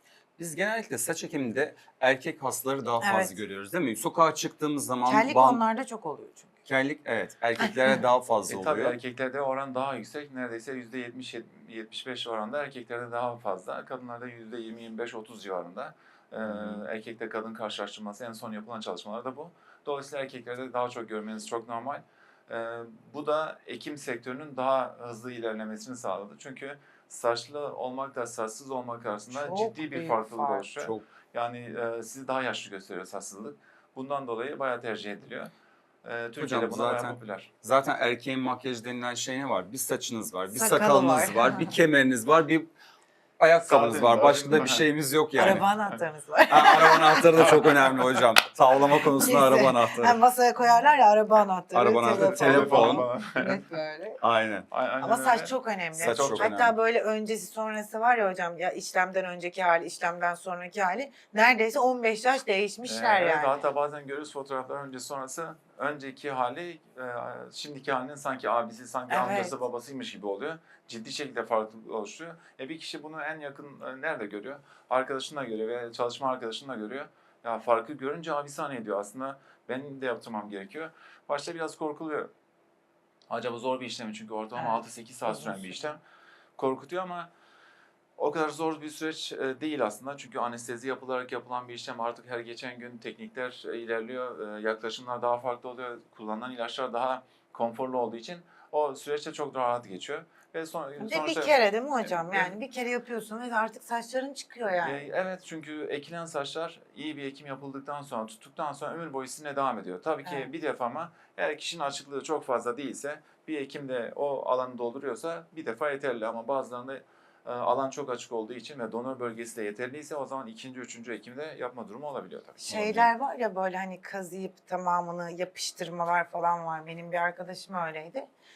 Biz genellikle saç ekiminde erkek hastaları daha fazla Evet. görüyoruz değil mi? Sokağa çıktığımız zaman Kellik bam- onlarda çok oluyor çünkü. kellik evet erkeklere daha fazla E, tabii oluyor. erkeklerde oran daha yüksek. Neredeyse %70-75 oranda erkeklerde daha fazla. Kadınlarda %20-25-30 civarında. E, hı. erkekle kadın karşılaştırması en son yapılan çalışmalarda bu. Dolayısıyla erkeklerde daha çok görmeniz çok normal. E, bu da ekim sektörünün daha hızlı ilerlemesini sağladı. Çünkü saçlı olmakla saçsız olmak arasında Çok ciddi bir farklılık fark. oluşuyor. Çok Yani e, sizi daha yaşlı gösteriyor saçsızlık. Bundan dolayı bayağı tercih ediliyor. E, Türkiye'de buna zaten- popüler. zaten erkeğin makyaj denilen şey ne var? Bir saçınız var, bir Sakalı sakalınız var. var. bir kemeriniz var, bir ayakkabınız var. Başka da bir mi? şeyimiz yok yani. Araba anahtarınız var. Ha, araba anahtarı da çok önemli hocam. Tavlama konusunda Neyse. araba anahtarı. Hem masaya koyarlar ya araba anahtarı, Araba anahtarı, telefon. telefon. Evet böyle. Aynen. Aynen Ama saç öyle. çok önemli. Saç çok Hatta önemli. böyle öncesi sonrası var ya hocam ya işlemden önceki hali, işlemden sonraki hali neredeyse 15 yaş değişmişler Ee, evet, yani. Hatta bazen görürüz fotoğraflar önce sonrası. Önceki hali, e, şimdiki halinin sanki abisi, sanki Evet. amcası, babasıymış gibi oluyor. Ciddi şekilde farklılık oluşuyor. E bir kişi bunu en yakın e, nerede görüyor? Arkadaşına görüyor ve çalışma arkadaşına görüyor. Ya farkı görünce abi saniye diyor aslında benim de yaptırmam gerekiyor. Başta biraz korkuluyor. Acaba zor bir işlem mi? çünkü ortalama Evet, 6-8 saat süren bir işlem. Korkutuyor ama o kadar zor bir süreç e, değil aslında. Çünkü anestezi yapılarak yapılan bir işlem artık her geçen gün teknikler e, ilerliyor. E, Yaklaşımlar daha farklı oluyor. Kullanılan ilaçlar daha konforlu olduğu için o süreçte çok rahat geçiyor. Ve son, Bir de bir sonuçta- kere değil mi hocam? Yani bir kere yapıyorsun ve artık saçların çıkıyor yani. E, Evet çünkü ekilen saçlar iyi bir ekim yapıldıktan sonra tuttuktan sonra ömür boyu sizinle devam ediyor. Tabii ki Evet. bir defa ama eğer kişinin açıklığı çok fazla değilse bir ekimde o alanı dolduruyorsa bir defa yeterli ama bazılarında alan çok açık olduğu için ve donör bölgesi de yeterliyse o zaman ikinci, üçüncü ekimde yapma durumu olabiliyor tabii. Şeyler var ya böyle hani kazıyıp tamamını yapıştırmalar falan var. Benim bir arkadaşım öyleydi.